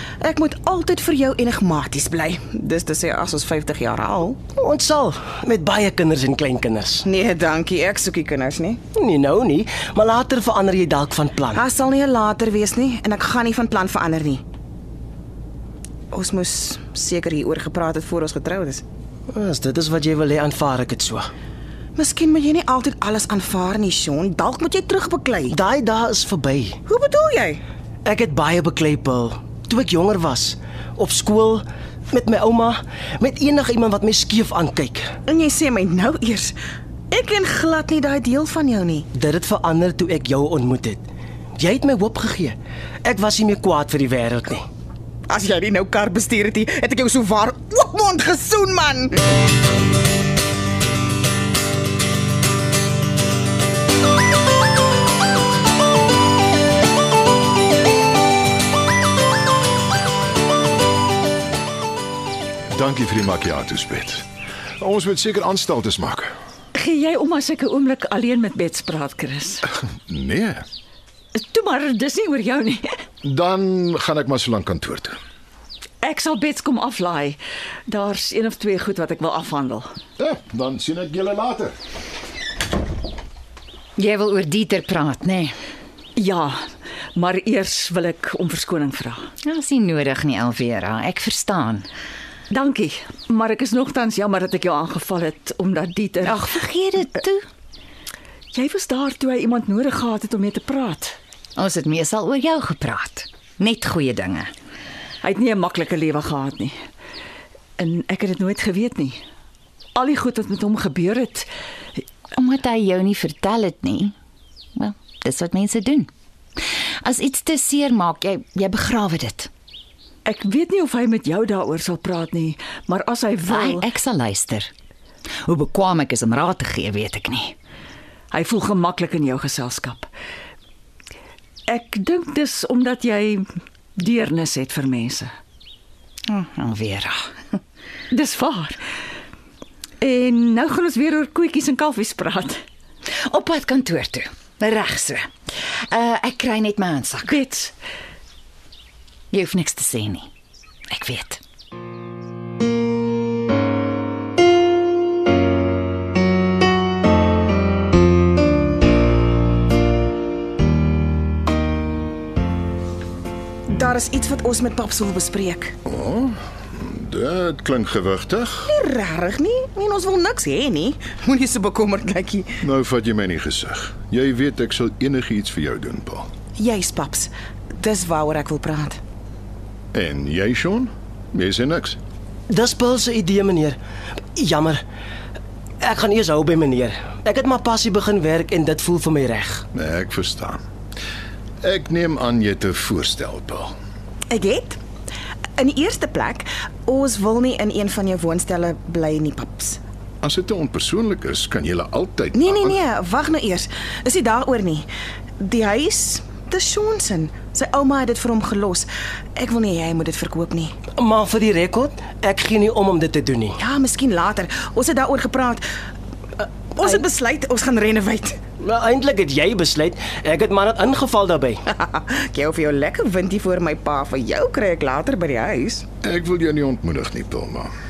Ek moet altyd vir jou enigmaties bly. Dis te sê as ons 50 jaar al. Ons sal met baie kinders en kleinkinders. Nee, dankie. Ek soek nie kinders nie. Nie nou nie, maar later verander jy dalk van plan. Daar sal nie 'n later wees nie en ek gaan nie van plan verander nie. Ons moes seker hieroor gepraat het voor ons getroud is. As dit is wat jy wil hê, aanvaar ek dit so. Miskien moet jy nie altyd alles aanvaar nie, Sean. Dalk moet jy terugbeklei. Daai dae is verby. Hoe bedoel jy? Ek het baie bekleipel toe ek jonger was, op skool, met my ouma, met enige iemand wat my skeef aankyk. En jy sê my nou eers. Ek ken glad nie daai deel van jou nie. Dit het verander toe ek jou ontmoet het. Jy het my hoop gegee. Ek was nie meer kwaad vir die wêreld nie. As jy nie nou kar bestuur het nie, het ek jou so waar oopmond gesoen man. Dankie vir die macchiato spet. Ons moet seker aanstaltes maak. Gee jy om as ek 'n oomblik alleen met Bets praat, Chris? Nee, Toe maar, dis nie oor jou nie. dan gaan ek maar so lank kantoor toe. Ek sal Bets kom aflaai. Daar's een of twee goed wat ek wil afhandel. Ja, dan sien ek julle later. Jy wil oor Dieter praat, nê? Nee? Ja, maar eers wil ek om verskoning vra. Ja, is nie nodig nie, Alvera. Ek verstaan. Dankie, maar ek is nogtans jammer dat ek jou aangeval het omdat Dieter Ag, vergeet dit toe. jy was daar toe hy iemand nodig gehad het om mee te praat. Ons het meestal oor jou gepraat. Net goeie dinge. Hy het nie 'n maklike lewe gehad nie. En ek het dit nooit geweet nie. Al die goed wat met hom gebeur het, Omdat hy jou nie vertel het nie. Wel, dis wat mense doen. As iets te seer maak, jy jy begrawe dit. ek weet nie of hy met jou daaroor sal praat nie, maar as hy Ai, wil, ek sal luister. Hoe bekwam ek is om raad te gee, weet ek nie. hy voel gemaklik in jou geselskap. Ek dink dis omdat jy deernis het vir mense. Hm, Alvera. Dis waar. En nou gaan ons weer oor koetjies en kalfies praat. Op pad kantoor toe. Reg so. Uh ek kry net my handsak. Bets, Jy hoef niks te sê nie. Ek weet. daar is iets wat ons met paps wil bespreek. Dit klink gewigtig. Nie rarig nie. Nee, ons wil niks hê nie. Moenie so bekommerd lykie. Nou vat jy my nie gesig. Jy weet ek sal enigiets vir jou doen, Paul. Jy's paps. Dis waaroor ek wil praat. En jy, Sean? Jy sê niks. Dis Bill se idee, meneer. Jammer. Ek gaan eers hou by meneer. Ek het maar passie begin werk en dit voel vir my reg. Nee, ek verstaan. Ek neem aan jy te voorstel, Paul. Ek het in die eerste plek, ons wil nie in een van jou woonstelle bly nie, paps. As dit te onpersoonlik is, kan jy altyd Nee, nee, nee, wag nou eers. Is nie daaroor nie. Die huis, dis Johnson. Sy ouma het dit vir hom gelos. Ek wil nie hy moet dit verkoop nie. Maar vir die rekord, ek gee nie om om dit te doen nie. Ja, miskien later. Ons het daaroor gepraat. Uh, Ons het besluit ons gaan renovate. Nou eintlik het jy besluit. Ek het maar net ingeval daarbey. Ek gee of jou lekker windie voor my pa vir jou kry ek later by die huis. Ek wil jou nie ontmoedig nie, Tilma.